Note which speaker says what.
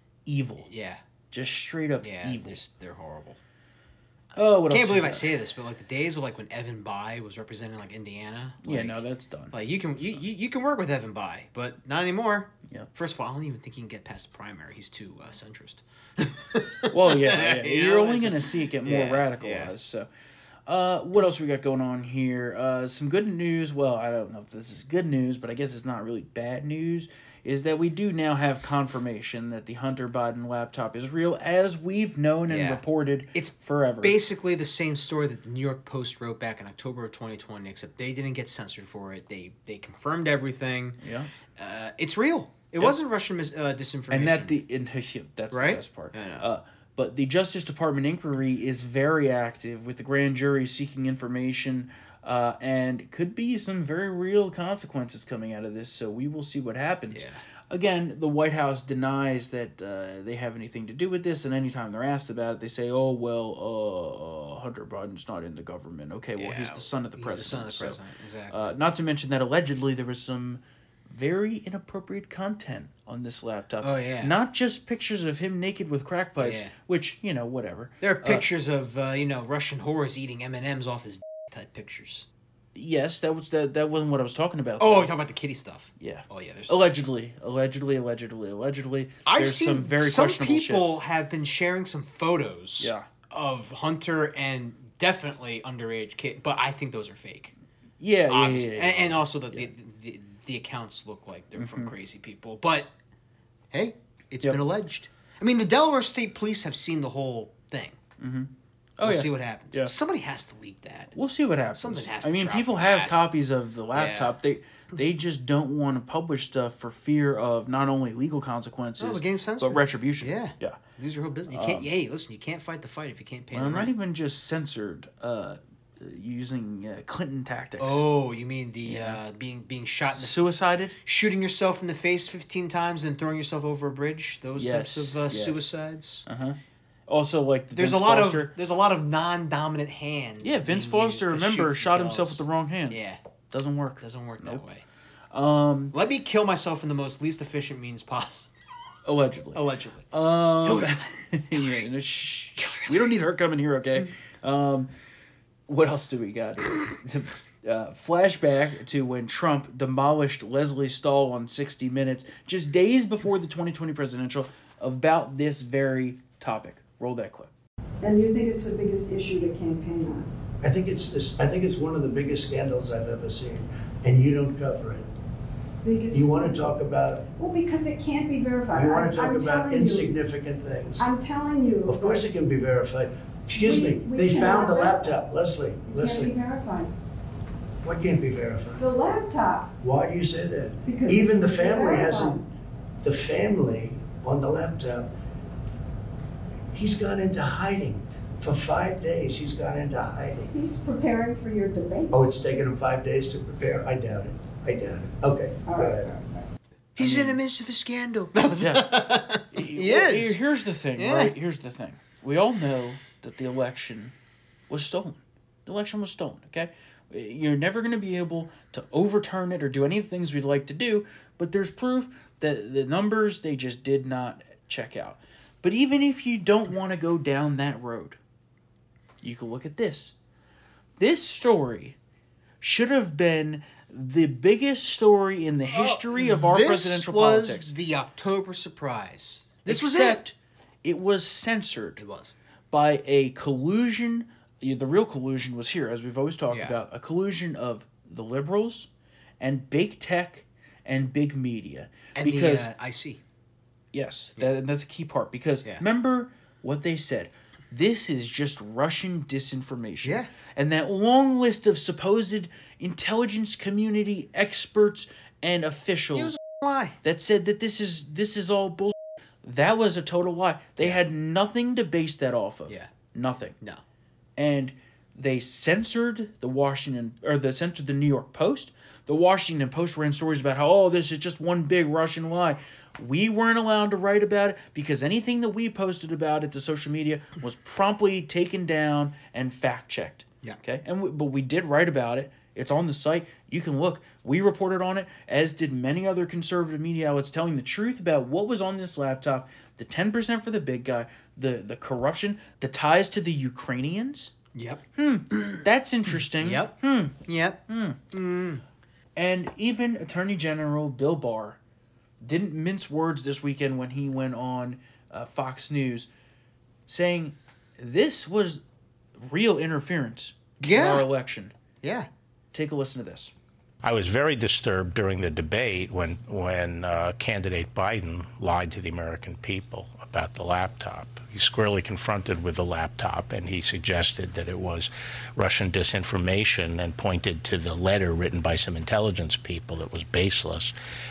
Speaker 1: evil,
Speaker 2: Yeah,
Speaker 1: just straight up
Speaker 2: yeah,
Speaker 1: evil.
Speaker 2: they're, they're horrible.
Speaker 1: Oh, what
Speaker 2: Can't
Speaker 1: else we
Speaker 2: believe I
Speaker 1: got?
Speaker 2: say this, but like the days of like when Evan Bay was representing like Indiana.
Speaker 1: Yeah,
Speaker 2: like-
Speaker 1: no, that's done.
Speaker 2: like you can you, you, you can work with Evan Bay, but not anymore.
Speaker 1: Yeah.
Speaker 2: First of all, I don't even think he can get past the primary. He's too uh, centrist.
Speaker 1: Well, yeah, yeah.
Speaker 2: You
Speaker 1: you're
Speaker 2: know,
Speaker 1: only
Speaker 2: it's a-
Speaker 1: gonna see it get more
Speaker 2: yeah,
Speaker 1: radicalized.
Speaker 2: yeah.
Speaker 1: So, Uh, what else we got going on here? Uh, some good news. Well, I don't know if this is good news, but I guess it's not really bad news. Is that we do now have confirmation that the Hunter Biden laptop is real, as we've known and
Speaker 2: Yeah.
Speaker 1: reported.
Speaker 2: It's
Speaker 1: forever.
Speaker 2: Basically, the same story that the New York Post wrote back in October of 2020, except they didn't get censored for it. They they confirmed everything.
Speaker 1: yeah,
Speaker 2: Uh, it's real. It wasn't Russian mis- uh, disinformation.
Speaker 1: and that the and, yeah, that's the
Speaker 2: Right?
Speaker 1: best part.
Speaker 2: I know.
Speaker 1: Uh, but the Justice Department inquiry is very active, with the grand jury seeking information, uh, and could be some very real consequences coming out of this. So we will see what happens.
Speaker 2: Yeah.
Speaker 1: Again, the White House denies that uh, they have anything to do with this, and anytime they're asked about it, they say, "Oh well, uh, Hunter Biden's not in the government." Okay, well, he's
Speaker 2: Yeah,
Speaker 1: the son of the
Speaker 2: he's
Speaker 1: president.
Speaker 2: the son of the
Speaker 1: so,
Speaker 2: president, exactly.
Speaker 1: Uh, not to mention that allegedly there was some very inappropriate content on this laptop.
Speaker 2: Oh, yeah.
Speaker 1: Not just pictures of him naked with crack pipes,
Speaker 2: Yeah.
Speaker 1: which you know, whatever.
Speaker 2: there are pictures of uh, you know Russian whores eating M and M's off his d- type pictures.
Speaker 1: Yes, that was that. That wasn't what I was talking about.
Speaker 2: Oh, you're
Speaker 1: though.
Speaker 2: talking about the kitty stuff.
Speaker 1: yeah.
Speaker 2: Oh yeah, there's.
Speaker 1: Allegedly, allegedly, allegedly, allegedly.
Speaker 2: I've
Speaker 1: There's
Speaker 2: seen some,
Speaker 1: questionable shit.
Speaker 2: people have been sharing some photos.
Speaker 1: Yeah.
Speaker 2: Of Hunter and definitely underage kid, but I think those are fake.
Speaker 1: Yeah, yeah, yeah,
Speaker 2: obviously.
Speaker 1: yeah, yeah.
Speaker 2: And, and also that the, the the accounts look like they're from crazy people. But hey, it's
Speaker 1: Yep.
Speaker 2: been alleged. I mean, the Delaware State Police have seen the whole thing.
Speaker 1: Oh,
Speaker 2: we'll
Speaker 1: yeah.
Speaker 2: see what happens.
Speaker 1: Yeah.
Speaker 2: Somebody has to leak that.
Speaker 1: We'll see what happens.
Speaker 2: Something has
Speaker 1: I
Speaker 2: to
Speaker 1: mean,
Speaker 2: drop
Speaker 1: people
Speaker 2: on
Speaker 1: have
Speaker 2: that.
Speaker 1: copies of the laptop. They they just don't want to publish stuff for fear of not only legal consequences,
Speaker 2: No, against
Speaker 1: but
Speaker 2: censoring.
Speaker 1: retribution.
Speaker 2: Yeah.
Speaker 1: yeah. Um,
Speaker 2: Lose your whole business. You can't. hey, listen, you can't fight the fight if you can't pay.
Speaker 1: And
Speaker 2: the
Speaker 1: not
Speaker 2: rent.
Speaker 1: even just censored, uh, using uh, Clinton tactics.
Speaker 2: Oh, you mean the uh, being being shot in the
Speaker 1: Suicided?
Speaker 2: shooting yourself in the face 15 times and throwing yourself over a bridge those types
Speaker 1: Yes,
Speaker 2: of uh,
Speaker 1: yes.
Speaker 2: suicides
Speaker 1: Also, like the
Speaker 2: there's
Speaker 1: Vince
Speaker 2: a lot
Speaker 1: Foster.
Speaker 2: of there's a lot of non-dominant hands
Speaker 1: yeah, Vince
Speaker 2: being used
Speaker 1: Foster.
Speaker 2: to
Speaker 1: Remember,
Speaker 2: shoot
Speaker 1: shot himself with the
Speaker 2: themselves.
Speaker 1: wrong hand.
Speaker 2: yeah
Speaker 1: doesn't work.
Speaker 2: doesn't work
Speaker 1: Nope.
Speaker 2: that way um let me kill myself in the most least efficient means possible
Speaker 1: Allegedly.
Speaker 2: allegedly
Speaker 1: Um, yeah, no, shh, we don't need her coming here, okay?
Speaker 2: Mm.
Speaker 1: Um, what else do we got? here? uh, flashback to when Trump demolished Leslie Stahl on 60 Minutes just days before the 2020 presidential about this very topic. Roll that clip.
Speaker 3: And you think it's the biggest issue to campaign on?
Speaker 4: I think it's this, I think it's one of the biggest scandals I've ever seen, and you don't cover it.
Speaker 3: Biggest-
Speaker 4: You want to talk about,
Speaker 3: Well, because it can't be verified.
Speaker 4: you want to
Speaker 3: I-
Speaker 4: talk
Speaker 3: I'm
Speaker 4: about
Speaker 3: telling you-
Speaker 4: insignificant things.
Speaker 3: I'm telling you.
Speaker 4: Of course it can be verified. Excuse
Speaker 3: We-
Speaker 4: me,
Speaker 3: we
Speaker 4: they
Speaker 3: cannot
Speaker 4: found the
Speaker 3: ver-
Speaker 4: laptop, Leslie,
Speaker 3: It can't be
Speaker 4: Leslie.
Speaker 3: verified.
Speaker 4: What can't be verified?
Speaker 3: The laptop,
Speaker 4: Why do you say that?
Speaker 3: Because
Speaker 4: Even the
Speaker 3: it's
Speaker 4: family
Speaker 3: verified.
Speaker 4: hasn't, the family on the laptop, he's gone into hiding. For five days, he's gone into hiding.
Speaker 3: he's preparing for your debate.
Speaker 4: Oh, it's taken him five days to prepare? I doubt it. I doubt it. Okay, go
Speaker 3: All right, all
Speaker 4: ahead.
Speaker 3: right, all right.
Speaker 2: he's in the midst of a scandal that was
Speaker 1: Yeah. he
Speaker 2: is.
Speaker 1: Here's the thing,
Speaker 2: Yeah.
Speaker 1: right? Here's the thing. We all know that the election was stolen. The election was stolen, okay? You're never going to be able to overturn it or do any of the things we'd like to do, but there's proof that the numbers, they just did not check out. But even if you don't want to go down that road, you can look at this. This story should have been the biggest story in the history of our
Speaker 2: this
Speaker 1: presidential
Speaker 2: was
Speaker 1: politics.
Speaker 2: the october surprise this
Speaker 1: Except
Speaker 2: was
Speaker 1: it. was
Speaker 2: it
Speaker 1: censored
Speaker 2: it was
Speaker 1: by a collusion. yeah, The real collusion was here, as we've always talked
Speaker 2: Yeah.
Speaker 1: about a collusion of the liberals and big tech and big media.
Speaker 2: and
Speaker 1: because,
Speaker 2: the uh, i see
Speaker 1: yes, that, that's a key part. Because
Speaker 2: Yeah.
Speaker 1: remember what they said. This is just Russian disinformation.
Speaker 2: Yeah.
Speaker 1: And that long list of supposed intelligence community experts and officials
Speaker 2: why
Speaker 1: that said that this is this is all bull. That was a total lie. They had nothing to base that off of.
Speaker 2: Yeah.
Speaker 1: Nothing.
Speaker 2: no
Speaker 1: And they censored the Washington or they censored the New York Post. The Washington Post ran stories about how oh this is just one big Russian lie. We weren't allowed to write about it because anything that we posted about it to social media was promptly taken down and fact checked.
Speaker 2: Yeah.
Speaker 1: Okay. And we, but we did write about it. It's on the site. You can look. We reported on it, as did many other conservative media outlets, telling the truth about what was on this laptop, the ten percent for the big guy, the the corruption, the ties to the Ukrainians.
Speaker 2: yep
Speaker 1: That's interesting.
Speaker 2: yep Hmm.
Speaker 1: Hmm.
Speaker 2: yep
Speaker 1: And even Attorney General Bill Barr didn't mince words this weekend when he went on uh, Fox News saying this was real interference our
Speaker 2: Yeah.
Speaker 1: election.
Speaker 2: Yeah.
Speaker 1: Take a listen to this.
Speaker 5: I was very disturbed during the debate when when uh, candidate Biden lied to the American people about the laptop. He squarely confronted with the laptop, and he suggested that it was Russian disinformation, and pointed to the letter written by some intelligence people that was baseless,